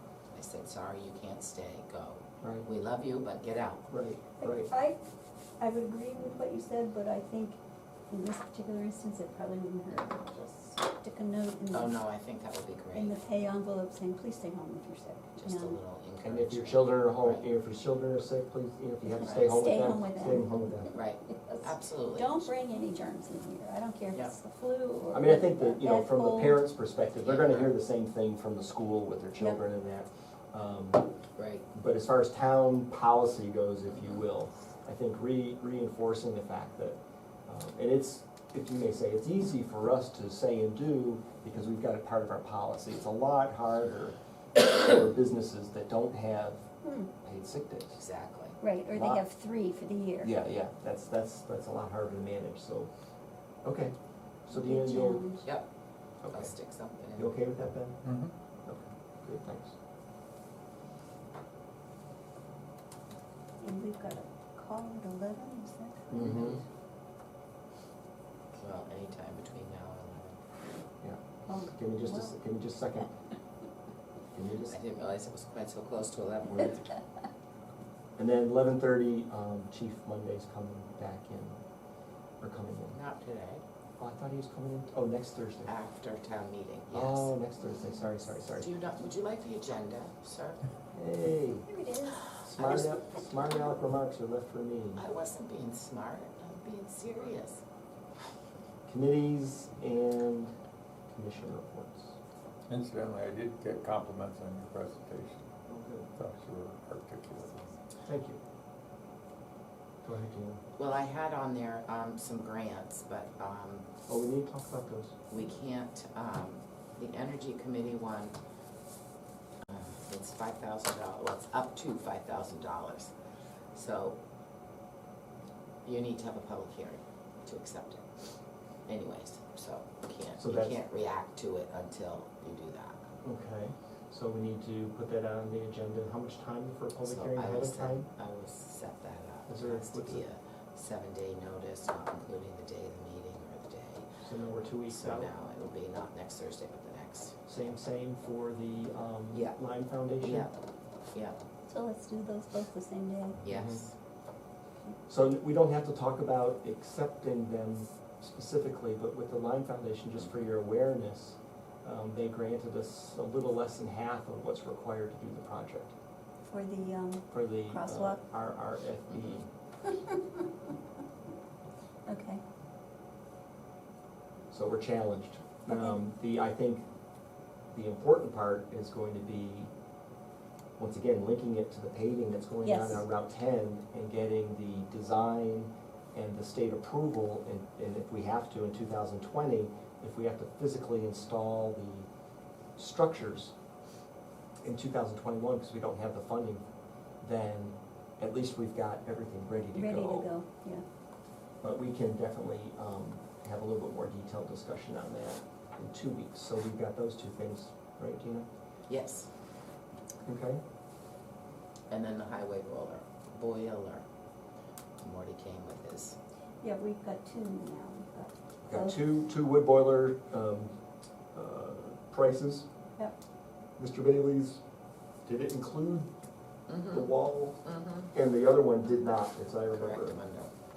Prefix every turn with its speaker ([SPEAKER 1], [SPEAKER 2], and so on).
[SPEAKER 1] I said, sorry, you can't stay, go.
[SPEAKER 2] Right,
[SPEAKER 1] We love you, but get out.
[SPEAKER 2] right, right.
[SPEAKER 3] I, I would agree with what you said, but I think in this particular instance, it probably wouldn't hurt to just stick a note in
[SPEAKER 1] Oh,
[SPEAKER 3] the,
[SPEAKER 1] no, I think that would be
[SPEAKER 3] in the
[SPEAKER 1] great,
[SPEAKER 3] pay envelope saying, please stay home if you're sick.
[SPEAKER 1] just a
[SPEAKER 3] you know.
[SPEAKER 1] little
[SPEAKER 2] And
[SPEAKER 1] encouragement.
[SPEAKER 2] if your children are home, if your children are sick, please, you know, if you have to stay home
[SPEAKER 3] Stay
[SPEAKER 2] with
[SPEAKER 3] home
[SPEAKER 2] them,
[SPEAKER 3] with them.
[SPEAKER 2] stay home with them.
[SPEAKER 1] Right,
[SPEAKER 3] Because
[SPEAKER 1] absolutely.
[SPEAKER 3] Don't bring any germs in here, I don't care if
[SPEAKER 1] Yeah.
[SPEAKER 3] it's the flu or.
[SPEAKER 2] I mean, I think that, you know,
[SPEAKER 3] bad
[SPEAKER 2] from the
[SPEAKER 3] cold.
[SPEAKER 2] parents' perspective, they're gonna hear the same thing from the school with their children and that. Um,
[SPEAKER 1] Right,
[SPEAKER 2] But as far as town policy goes, if you will, I think re- reinforcing the fact that, um, and it's, if you may say, it's easy for us to say and do because we've got it part of our policy. It's a lot harder for businesses that don't have
[SPEAKER 3] Hmm,
[SPEAKER 2] paid sick days.
[SPEAKER 1] exactly.
[SPEAKER 3] Right, or
[SPEAKER 2] Lot.
[SPEAKER 3] they have three for the year.
[SPEAKER 2] Yeah, yeah, that's, that's, that's a lot harder to manage, so, okay, so
[SPEAKER 3] Be a
[SPEAKER 2] Deanna, you'll,
[SPEAKER 3] challenge.
[SPEAKER 1] Yep,
[SPEAKER 2] okay,
[SPEAKER 1] I'll stick something in.
[SPEAKER 2] you okay with that, Ben?
[SPEAKER 4] Mhm.
[SPEAKER 2] Okay, good, thanks.
[SPEAKER 3] And we've got a call at eleven, is that?
[SPEAKER 2] Mm-hmm.
[SPEAKER 1] Well, anytime between now and
[SPEAKER 3] Oh,
[SPEAKER 2] Give me just a, s-
[SPEAKER 3] well,
[SPEAKER 2] give me just a second. Give me just,
[SPEAKER 1] eleven. I didn't realize it was quite so close to eleven.
[SPEAKER 2] and then eleven thirty, um, Chief Monday's coming back in, or coming in.
[SPEAKER 1] Not today,
[SPEAKER 2] Oh, I thought he was coming in, oh, next Thursday.
[SPEAKER 1] after town meeting, Ah, yes.
[SPEAKER 2] Oh, next Thursday, sorry, sorry, sorry.
[SPEAKER 1] Do you not, would you like the agenda, sir?
[SPEAKER 2] Hey,
[SPEAKER 3] Here it is.
[SPEAKER 2] smart,
[SPEAKER 1] was-
[SPEAKER 2] al- smart aleck remarks are left for me.
[SPEAKER 1] I wasn't being smart, I'm being serious.
[SPEAKER 2] Committees and commission reports.
[SPEAKER 4] Incidentally, I did get compliments on your presentation.
[SPEAKER 2] Oh, good.
[SPEAKER 4] I thought you were articulate.
[SPEAKER 2] Thank you. Go ahead, Jim.
[SPEAKER 1] Well, I had on there, um, some grants, but, um,
[SPEAKER 2] Oh, we need to talk about those.
[SPEAKER 1] we can't, um, the energy committee one, uh, it's five thousand dollars, well, it's up to five thousand dollars. So you need to have a public hearing to accept it anyways, so you can't,
[SPEAKER 2] So
[SPEAKER 1] you
[SPEAKER 2] that's-
[SPEAKER 1] can't react to it until you do that.
[SPEAKER 2] Okay, so we need to put that on the agenda. How much time for a public
[SPEAKER 1] So
[SPEAKER 2] hearing?
[SPEAKER 1] I
[SPEAKER 2] Ahead
[SPEAKER 1] will
[SPEAKER 2] of
[SPEAKER 1] set-
[SPEAKER 2] time?
[SPEAKER 1] I will set that up.
[SPEAKER 2] Is there-
[SPEAKER 1] It has to
[SPEAKER 2] what's
[SPEAKER 1] be
[SPEAKER 2] it?
[SPEAKER 1] a seven-day notice, not including the day of the meeting or the day.
[SPEAKER 2] So now we're two weeks
[SPEAKER 1] So
[SPEAKER 2] out.
[SPEAKER 1] now it'll be not next Thursday, but the next.
[SPEAKER 2] Same, same for the, um,
[SPEAKER 1] Yeah.
[SPEAKER 2] Lime Foundation?
[SPEAKER 1] Yeah, yeah,
[SPEAKER 3] So let's do those both the same day.
[SPEAKER 1] yes.
[SPEAKER 2] Mm-hmm. So we don't have to talk about accepting them specifically, but with the Lime Foundation, just for your awareness, um, they granted us a little less than half of what's required to do the project
[SPEAKER 3] For the, um,
[SPEAKER 2] for the, uh,
[SPEAKER 3] Crosswalk?
[SPEAKER 2] RRFB.
[SPEAKER 3] okay,
[SPEAKER 2] So we're challenged.
[SPEAKER 3] Okay.
[SPEAKER 2] Um, the, I think, the important part is going to be, once again, linking it to the paving that's going on
[SPEAKER 3] Yes.
[SPEAKER 2] on Route ten and getting the design and the state approval, and, and if we have to in two thousand twenty, if we have to physically install the structures in two thousand twenty-one, because we don't have the funding, then at least we've got everything ready
[SPEAKER 3] ready to go, yeah.
[SPEAKER 2] but we can definitely um, have a little bit more detailed discussion on that in two weeks. So we've got those two things, right, Gina?
[SPEAKER 1] Yes,
[SPEAKER 2] Okay.
[SPEAKER 1] and then the highway roller, boiler. Morty came with his,
[SPEAKER 3] Yeah, we've got two now, we've got,
[SPEAKER 2] Got
[SPEAKER 3] Okay.
[SPEAKER 2] two, two wood boiler um, uh, prices.
[SPEAKER 3] Yep.
[SPEAKER 2] Mr. Bailey's, did it include the
[SPEAKER 1] mm-hmm,
[SPEAKER 2] wall?
[SPEAKER 1] mm-hmm,
[SPEAKER 2] And the other one did not, as I
[SPEAKER 1] correct,
[SPEAKER 2] remember.
[SPEAKER 1] Mundo.